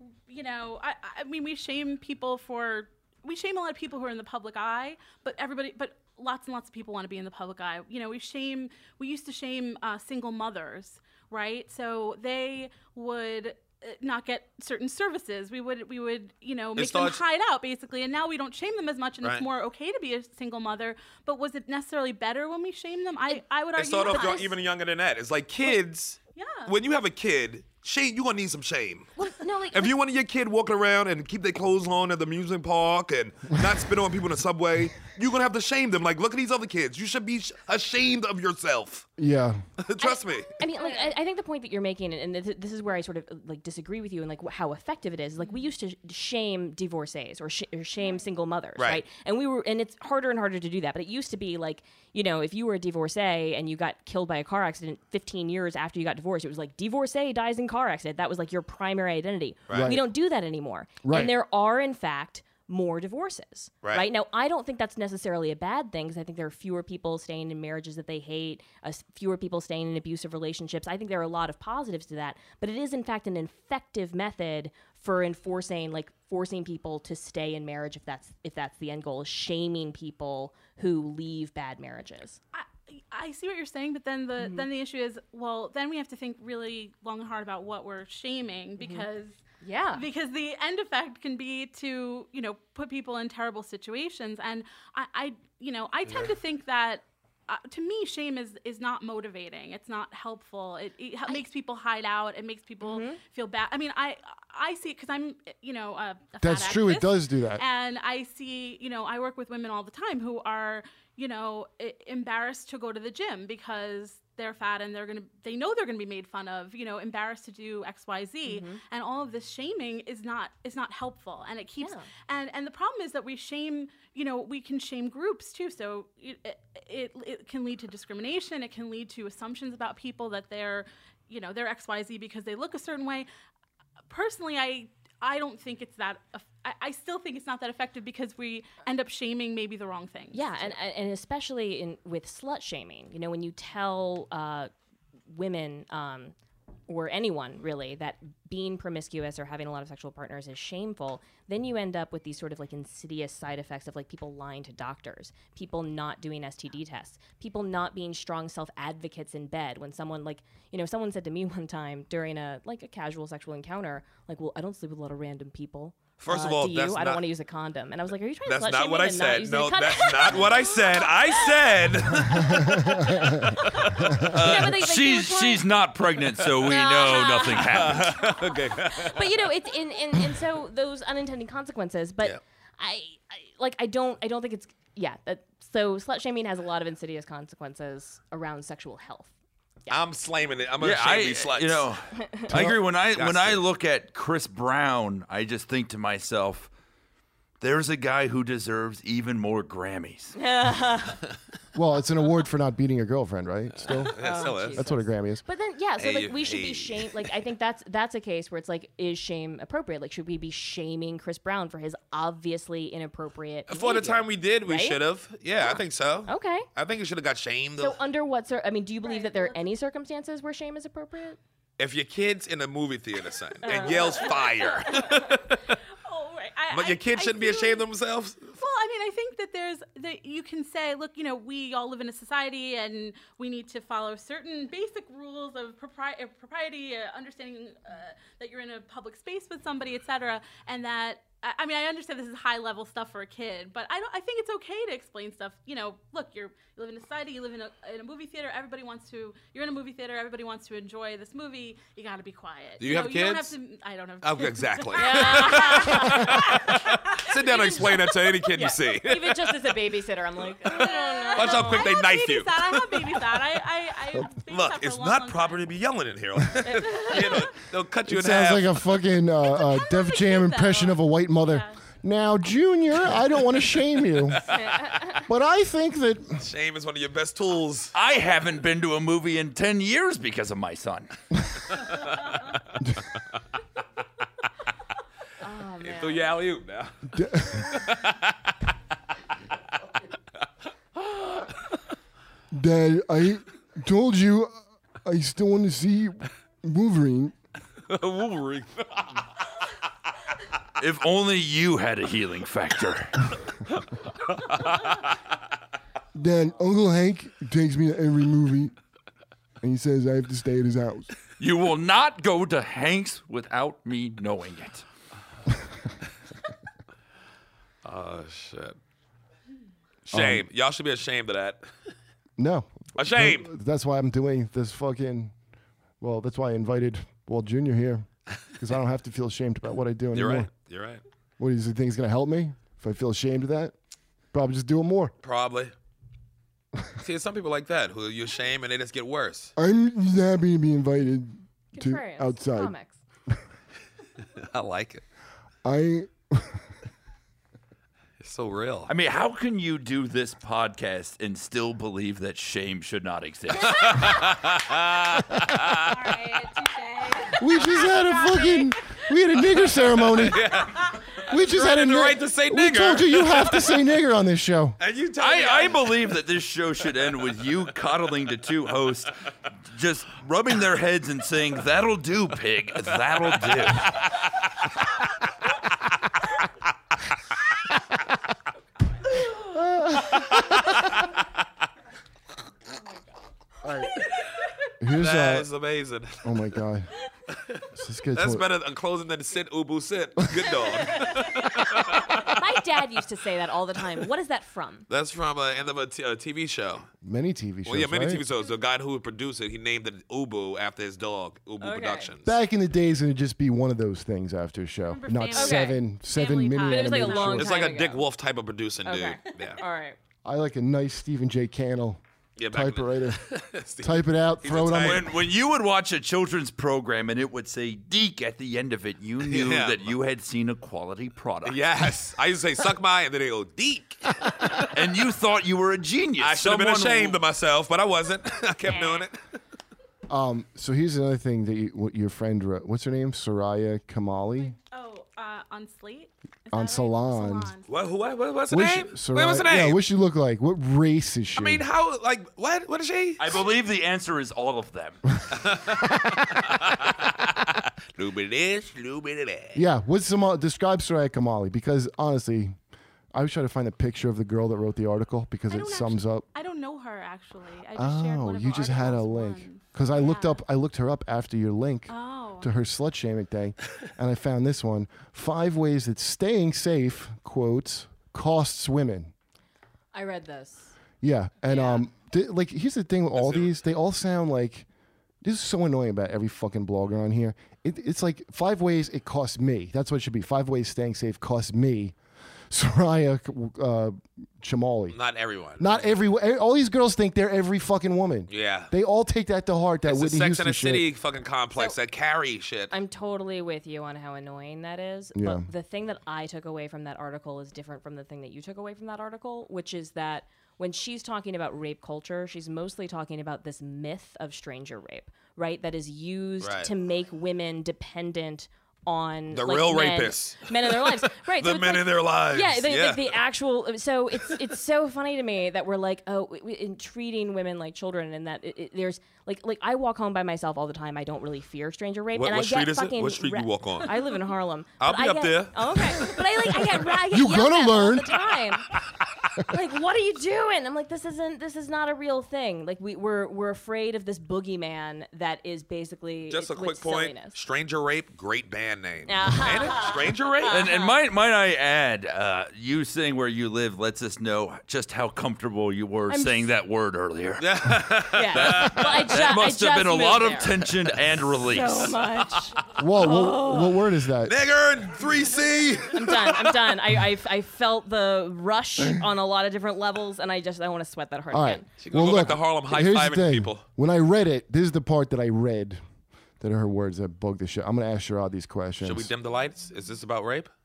you know, I, I mean, we shame people for, we shame a lot of people who are in the public eye, but everybody, but lots and lots of people want to be in the public eye. You know, we shame, we used to shame uh, single mothers, right? So they would uh, not get certain services. We would, we would, you know, make them starts- hide out basically. And now we don't shame them as much and Right. it's more okay to be a single mother. But was it necessarily better when we shamed them? I, I would It argue started off not. yo- even younger than that. It's like kids. Yeah. When you have a kid, shame you gonna need some shame. well, no, like If you want your kid walking around and keep their clothes on at the amusement park and not spit on people in the subway, you're gonna have to shame them. Like, look at these other kids. You should be sh- ashamed of yourself. Yeah, Trust me. I mean, like I, I think the point that you're making, and, and this, this is where I sort of like disagree with you, and like wh- how effective it is. Like we used to sh- shame divorcees or, sh- or shame single mothers, Right. right. And we were, and it's harder and harder to do that. But it used to be like, you know, if you were a divorcee and you got killed by a car accident 15 years after you got divorced, it was like divorcee dies in car accident. That was like your primary identity. Right. We don't do that anymore. Right. And there are, in fact. More divorces, Right. right? Now, I don't think that's necessarily a bad thing because I think there are fewer people staying in marriages that they hate, uh, s- fewer people staying in abusive relationships. I think there are a lot of positives to that, but it is in fact an effective method for enforcing, like forcing people to stay in marriage if that's if that's the end goal, is shaming people who leave bad marriages. I, I see what you're saying, but then the then the issue is, well, then we have to think really long and hard about what we're shaming because Yeah. because the end effect can be to you know put people in terrible situations, and I, I you know I tend to think that. Uh, to me, shame is, is not motivating. It's not helpful. It, it hel- makes people hide out. It makes people feel bad. I mean, I I see it because I'm you know a, a fat that's true. It activist. does do that. And I see, you know, I work with women all the time who are, you know, e- embarrassed to go to the gym because they're fat and they're going to they know they're going to be made fun of, you know, embarrassed to do XYZ Mm-hmm. and all of this shaming is not is not helpful and it keeps Yeah. and and the problem is that we shame, you know, we can shame groups too. So it, it it can lead to discrimination, it can lead to assumptions about people that they're, you know, they're XYZ because they look a certain way personally i i don't think it's that eff- I, I still think it's not that effective because we end up shaming maybe the wrong things Yeah, and and and especially in with slut shaming, you know, when you tell uh, women um, or anyone really that being promiscuous or having a lot of sexual partners is shameful, then you end up with these sort of like insidious side effects of like people lying to doctors, people not doing STD tests, people not being strong self advocates in bed. When someone like you know someone said to me one time during a like a casual sexual encounter, like, well, I don't sleep with a lot of random people. First of Uh, all, do that's you? I not- don't want to use a condom. And I was like, are you trying That's to slut not shame what me I into said. using a No, condom? that's not what I said. I said. Yeah, but they- like, they were She's trying- she's not pregnant, so we know nothing happened. but you know it's in in and so those unintended consequences but Yeah. I, I like i don't i don't think it's yeah that, so slut shaming has a lot of insidious consequences around sexual health I'm slamming it. I'm gonna Yeah, shame I these sluts. you know I agree. When I when I Disgusting. look at Chris Brown, I just think to myself, There's a guy who deserves even more Grammys. Well, it's an award for not beating your girlfriend, right? Still, Yeah, still is. that's what a Grammy is. But then, yeah, so Hey, like we should hey. be shame. Like I think that's that's a case where it's like, is shame appropriate? Like, should we be shaming Chris Brown for his obviously inappropriate? For the behavior? time we did, we right? should have. Yeah, I think so. Okay. I think it should have got shamed. So under what cir- I mean, do you believe that there are any circumstances where shame is appropriate? if your kid's in a movie theater, son, and yells fire, Oh, right. I, but I- your kids I shouldn't be feel ashamed of like- themselves. Well, I mean, I think that there's that you can say, look, you know, we all live in a society, and we need to follow certain basic rules of propri- uh, propriety, uh, understanding uh, that you're in a public space with somebody, etc., and that. I I mean, I understand this is high level stuff for a kid, but I don't. I think it's okay to explain stuff. You know, look, you're you live in a society, you live in a, in a movie theater. Everybody wants to. You're in a movie theater. Everybody wants to enjoy this movie. You got to be quiet. Do you have know, You don't have kids? to, I don't have. Oh, kids. exactly. Sit down and explain that to any kid you see. Even just as a babysitter, I'm like, oh, Watch how quick they I knife have you. babies out. I have babies out. I, I, I have babies out Look, for a it's long, not long proper time. to be yelling in here. You know, they'll cut you It in half. sounds like a fucking uh, uh, Def Jam impression of a white mother. Now, Junior, I don't want to shame you, but I think that Shame is one of your best tools. I haven't been to a movie in 10 years because of my son. oh man. Through your alley oop now. Dad, I told you I still want to see Wolverine. Wolverine. If only you had a healing factor. Dad, Uncle Hank takes me to every movie, and he says I have to stay at his house. You will not go to Hank's without me knowing it. Oh shit. Um, Shame. Y'all should be ashamed of that. No, Ashamed. that's why I'm doing this fucking. Well, that's why I invited Walt Junior here, because I don't have to feel ashamed about what I do You're anymore. right. You're right. What do you think is going to help me? If I feel ashamed of that, probably just do it more. Probably. See, there's some people like that who you shame and they just get worse. I'm just happy to be invited Contrarians, to outside. comics. I like it. I It's so real. I mean, how can you do this podcast and still believe that shame should not exist? All right, touche. we just had a fucking we had a nigger ceremony. We just had a earned the ni- right to say We nigger. told you you have to say nigger on this show. and you tell me I, I believe that this show should end with you coddling the two hosts, just rubbing their heads and saying, That'll do, pig. That'll do. Here's that uh, is amazing. oh my god. This is good. That's to- better than closing than sit ubu sit. Good dog. My dad used to say that all the time. What is that from? That's from uh, end of a, t- a TV show. Many TV shows. Well, yeah, many right? TV shows. The guy who produced it, he named it Ubu after his dog, Ubu Productions. Back in the days, it would just be one of those things after a show, Remember not Family- seven, Okay. seven Family mini. Ties. it was like But a animated long shorts. it's like a Time Dick ago. Wolf type of producing Okay. dude. Yeah, All right. I like a nice Stephen J. Cannell yeah. Back in the- typewriter. Steve- Type it out, He's a throw it on. type- the- When, when you would watch a children's program and it would say Deke at the end of it, you knew Yeah. that you had seen a quality product. Yes, I used to say suck my, and then they go Deke. And you thought you were a genius. I should have been Someone who- ashamed of myself, but I wasn't. I kept doing it. Um, so here's another thing that you, what your friend, wrote. what's her name, Soraya Kamali Oh, uh, on Slate? Is that on right? Salon. Salon. What? Who? What, what, what's her What name? She, Wait, what's her Soraya- name? Yeah, what she look like? What race is she? I mean, how? Like, what? What is she? I believe the answer is all of them. Little bit of this, little bit of that. yeah. What's Somal- describe Soraya Kamali? Because honestly, I was trying to find a picture of the girl that wrote the article because I it don't sums actually- up. I don't know her, actually. I just shared Oh, one of you her just had a articles link once. because I looked Yeah. up. I looked her up after your link Oh. to her slut shaming thing, and I found this one: five ways that staying safe quotes costs women. I read this. Yeah, and um, th- like here's the thing with all these, they all sound like this is so annoying about every fucking blogger on here. It, it's like five ways it costs me. That's what it should be. Five ways staying safe costs me. Soraya uh, Chamali. Not everyone. Not every e, all these girls think they're every fucking woman. Yeah. They all take that to heart. That it's the Whitney Sex Houston and the City shit. fucking complex. that carry shit. I'm totally with you on how annoying that is. Yeah. But the thing that I took away from that article is different from the thing that you took away from that article, which is that when she's talking about rape culture, she's mostly talking about this myth of stranger rape, right? That is used Right. to make women dependent on The like, real men- rapists. men in their lives, right? The so it's men like- in their lives. Yeah, the, Yeah. The, the actual. So it's it's so funny to me that we're like, oh, w- w- in treating women like children, and that it, it, there's like like I walk home by myself all the time. I don't really fear stranger rape, What- and what I street get is it? fucking. What street you walk on? I live in Harlem. I'll but be I up get- there. Oh, okay, but I like I get, ra- I get You yelled gonna at learn. all the time. like, what are you doing? I'm like, this isn't this is not a real thing. Like we we're we're afraid of this boogeyman that is basically Just a with quick point. silliness. Stranger Rape, great band name. Uh-huh. Ain't it? Stranger Rape? And, and might, might I add, uh, you saying where you live lets us know just how comfortable you were I'm saying that word earlier. Yeah. Well, I ju- I that must have just been a moved lot of there. tension and release. So much. Whoa, what, what word is that? Nigger, 3C. I'm done. I'm done. I, I, I felt the rush on a lot of different levels, and I just I want to sweat that hard All right. again. gonna well, go look, back to Harlem here's high-fiving the thing. people. When I read it, this is the part that I read that are her words that bugged the shit. I'm gonna ask Sherrod these questions. Should we dim the lights? Is this about rape?